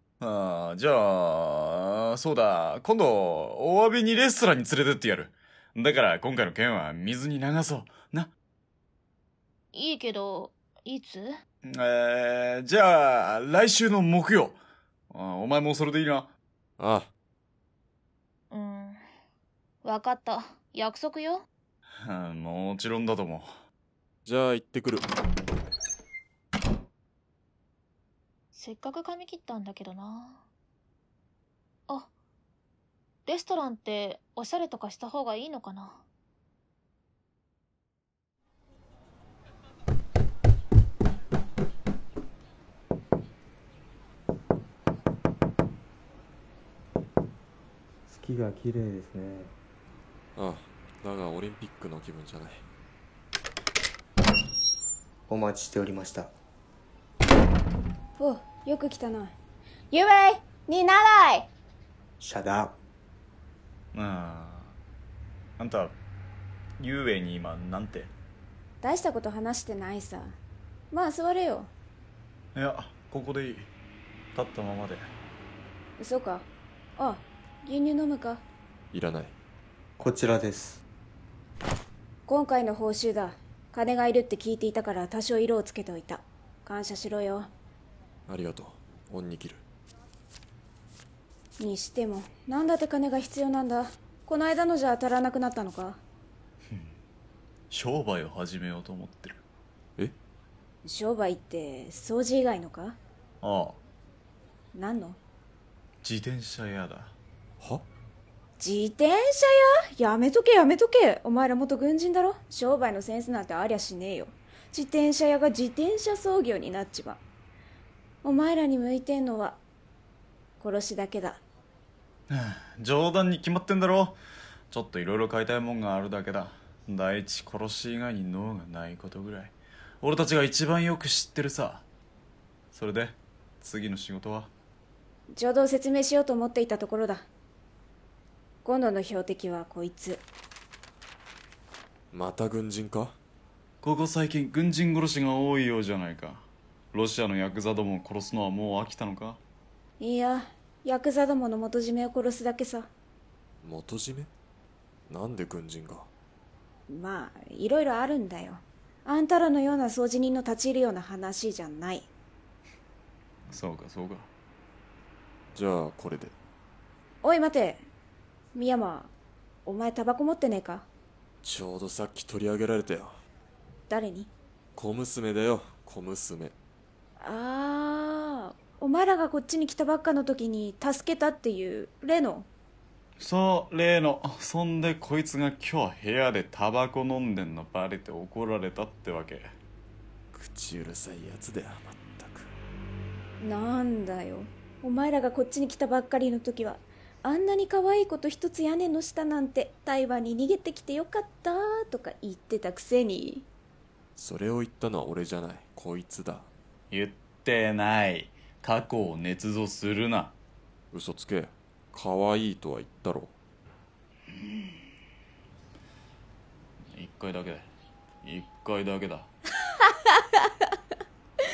ああじゃあそうだ今度お詫びにレストランに連れてってやるだから今回の件は水に流そうないいけど、いつえー、じゃあ来週の木曜ああお前もそれでいいな ああ、うーん。わかった。約束よ。うんもちろんだと思う。じゃあ行ってくるせっかく髪切ったんだけどな。あ、レストランっておしゃれとかした方がいいのかな月が綺麗ですねああだがオリンピックの気分じゃないお待ちしておりましたおよく来たな。ゆえいにならいシャダーあああんたゆうえいに今なんて大したこと話してないさ。まあ座れよ。いやここでいい立ったままでそうか。あ、牛乳飲むか。いらないこちらです今回の報酬だ。金がいるって聞いていたから多少色をつけておいた。感謝しろよ。ありがとう恩に切るにしても、なんだって金が必要なんだ。この間のじゃ当たらなくなったのか。商売を始めようと思ってるえ商売って掃除以外のかああ何の自転車屋だは自転車屋やめとけやめとけお前ら元軍人だろ商売のセンスなんてありゃしねえよ自転車屋が自転車操業になっちまうお前らに向いてんのは殺しだけだ冗談に決まってんだろちょっといろいろ買いたいもんがあるだけだ第一殺し以外に脳がないことぐらい俺たちが一番よく知ってるさそれで次の仕事はちょうど説明しようと思っていたところだ今度の標的はこいつまた軍人かここ最近軍人殺しが多いようじゃないかロシアのヤクザどもを殺すのはもう飽きたのかいやヤクザどもの元締めを殺すだけさ元締めなんで軍人がまあいろいろあるんだよあんたらのような掃除人の立ち入るような話じゃないそうかそうかじゃあこれでおい待て深山お前タバコ持ってねえかちょうどさっき取り上げられたよ誰に小娘だよ小娘ああお前らがこっちに来たばっかの時に助けたっていう例のそう例のそんでこいつが今日部屋でタバコ飲んでんのバレて怒られたってわけ口うるさいやつだよまったくなんだよお前らがこっちに来たばっかりの時はあんなに可愛いこと一つ屋根の下なんて台湾に逃げてきてよかったとか言ってたくせにそれを言ったのは俺じゃないこいつだ言ってない過去を捏造するな嘘つけ可愛いとは言ったろ一回だけだ一回だけだ